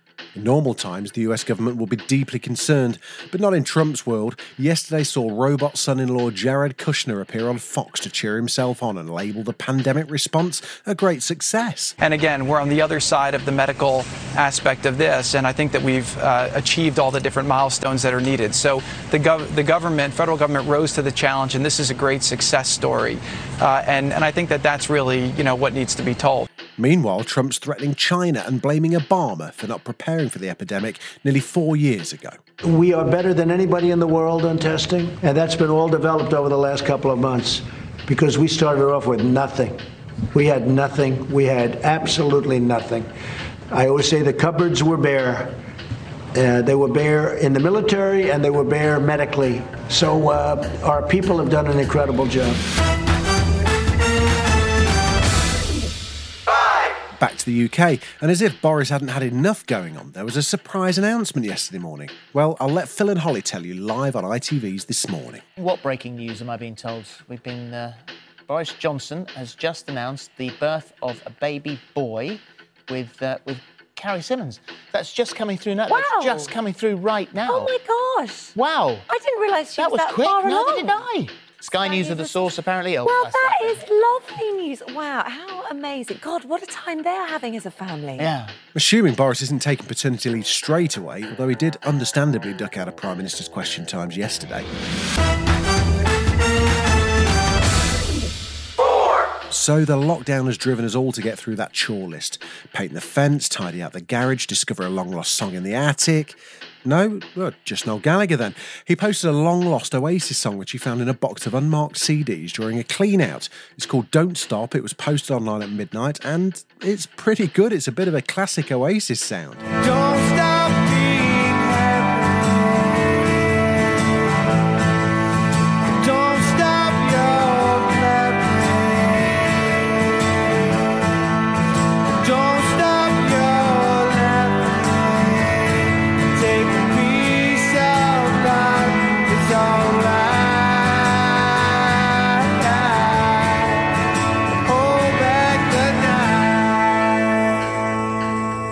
In normal times, the US government will be deeply concerned, but not in Trump's world. Yesterday saw robot son in law Jared Kushner appear on Fox to cheer himself on and label the pandemic response a great success. And again, we're on the other side of the medical aspect of this, and I think that we've uh, achieved all the different milestones that are needed. So the, gov- the government, federal government, rose to the challenge, and this is a great success story. Uh, and, and I think that that's really, you know, what needs to be told. Meanwhile, Trump's threatening China and blaming Obama for not preparing for the epidemic nearly four years ago. We are better than anybody in the world on testing, and that's been all developed over the last couple of months because we started off with nothing. We had nothing. We had absolutely nothing. I always say the cupboards were bare. Uh, they were bare in the military and they were bare medically. So uh, our people have done an incredible job. Back to the UK. And as if Boris hadn't had enough going on, there was a surprise announcement yesterday morning. Well, I'll let Phil and Holly tell you live on ITV's this morning. What breaking news am I being told? We've been. Uh, Boris Johnson has just announced the birth of a baby boy with uh, with Carrie Symonds. That's just coming through now. Wow. That's just coming through right now. Oh my gosh. Wow. I didn't realise she that was was that quick. far Neither along. did I. Sky, News are the source, apparently. Oh, Well, that's that lovely. lovely news. Wow, how amazing. God, what a time they're having as a family. Yeah. Assuming Boris isn't taking paternity leave straight away, although he did understandably duck out of Prime Minister's question times yesterday. So the lockdown has driven us all to get through that chore list. Paint the fence, tidy out the garage, discover a long lost song in the attic. No, just Noel Gallagher then. He posted a long lost Oasis song which he found in a box of unmarked CDs during a clean out. It's called Don't Stop. It was posted online at midnight and it's pretty good. It's a bit of a classic Oasis sound. Don't